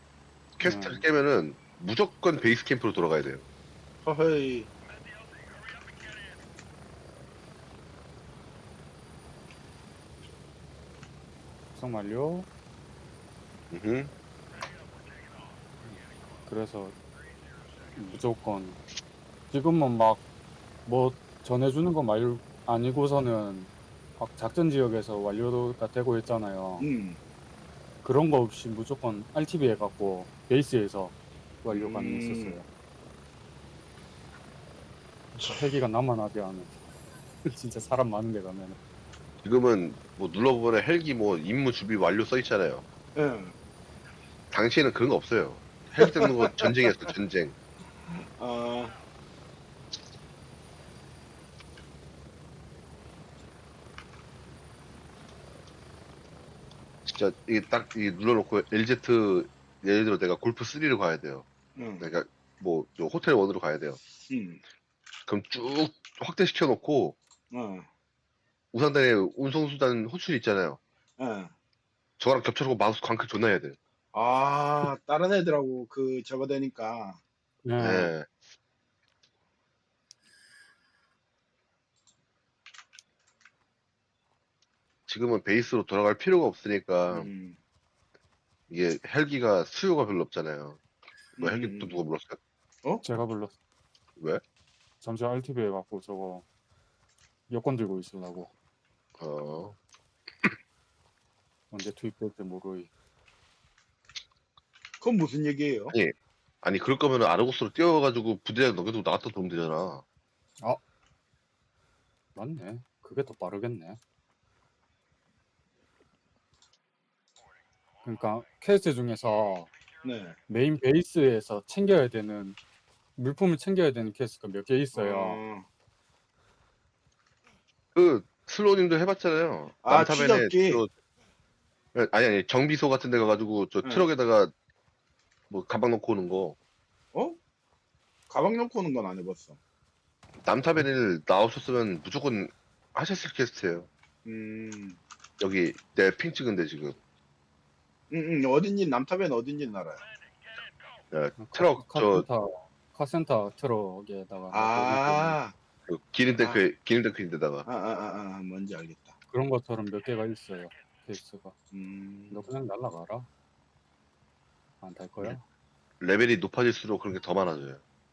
퀘스트를 음. 깨면은 무조건 베이스 캠프로 돌아가야 돼요. 허허이. 작성 완료. 으흠. 그래서 무조건 지금은 막 뭐 전해주는 거 말 아니고서는 막 작전 지역에서 완료가 되고 있잖아요. 음, 그런 거 없이 무조건 RTV 해갖고 베이스에서 완료 음. 가능했었어요. 헬기가 나만 하게 하는. 진짜 사람 많은 데 가면 지금은 뭐 눌러보면 헬기 뭐 임무 준비 완료 써 있잖아요. 응. 당시에는 그런 거 없어요. 헬기 뜯는 거 전쟁이었어 전쟁. 어, 진짜 이게 딱 이게 눌러놓고 LZ 예를 들어 내가 골프 3를 가야 돼요. 응. 내가 뭐저 호텔 원으로 가야 돼요. 응. 그럼 쭉 확대시켜 놓고 어. 우상단에 운송수단 호출 있잖아요. 어. 저거랑 겹쳐놓고 마우스 광클 존나 해야 돼. 아, 다른 애들하고 그 저거 되니까. 네. 네. 지금은 베이스로 돌아갈 필요가 없으니까 음. 이게 헬기가 수요가 별로 없잖아요. 뭐 헬기 음. 또 누가 불렀어요? 제가 불렀. 왜? 잠시 RTV 해갖고 저거 여권 들고 있으려고 어, 언제 투입될지 모르이. 그건 무슨 얘기예요? 아니 그럴 거면 아르고스로 뛰어가지고 부대장 넘겨두고 나갔다 돌면 되잖아. 맞네. 그게 더 빠르겠네. 그러니까 퀘스트 중에서 네. 메인 베이스에서 챙겨야 되는 물품을 챙겨야 되는 퀘스트가 몇 개 있어요. 어. 그 슬로우님도 해봤잖아요. 아, 남타벤에 추적기. 저- 아니 아니 정비소 같은 데 가가지고 저 응. 트럭에다가 뭐 가방 넣고 오는 거. 어? 가방 넣고 오는 건 안 해봤어. 남타벤을 나오셨으면 무조건 하셨을 퀘스트예요. 음. 여기 내 핑 찍은데 지금 응, 응. 어딘지, 남탑엔 어딘지 알아요. 야, 트럭 카, 저 카센터 카센터 트럭에다가 아, 그 기름 탱크 기름 탱크인데다가 아, 아, 아, 아, 뭔지 알겠다. 그런 것처럼 몇 개가 있어요. 퀘스트가. 음. 너 그냥 날라가라. 안 탈 거야? 레벨이 높아질수록 그런 게 더 많아져요.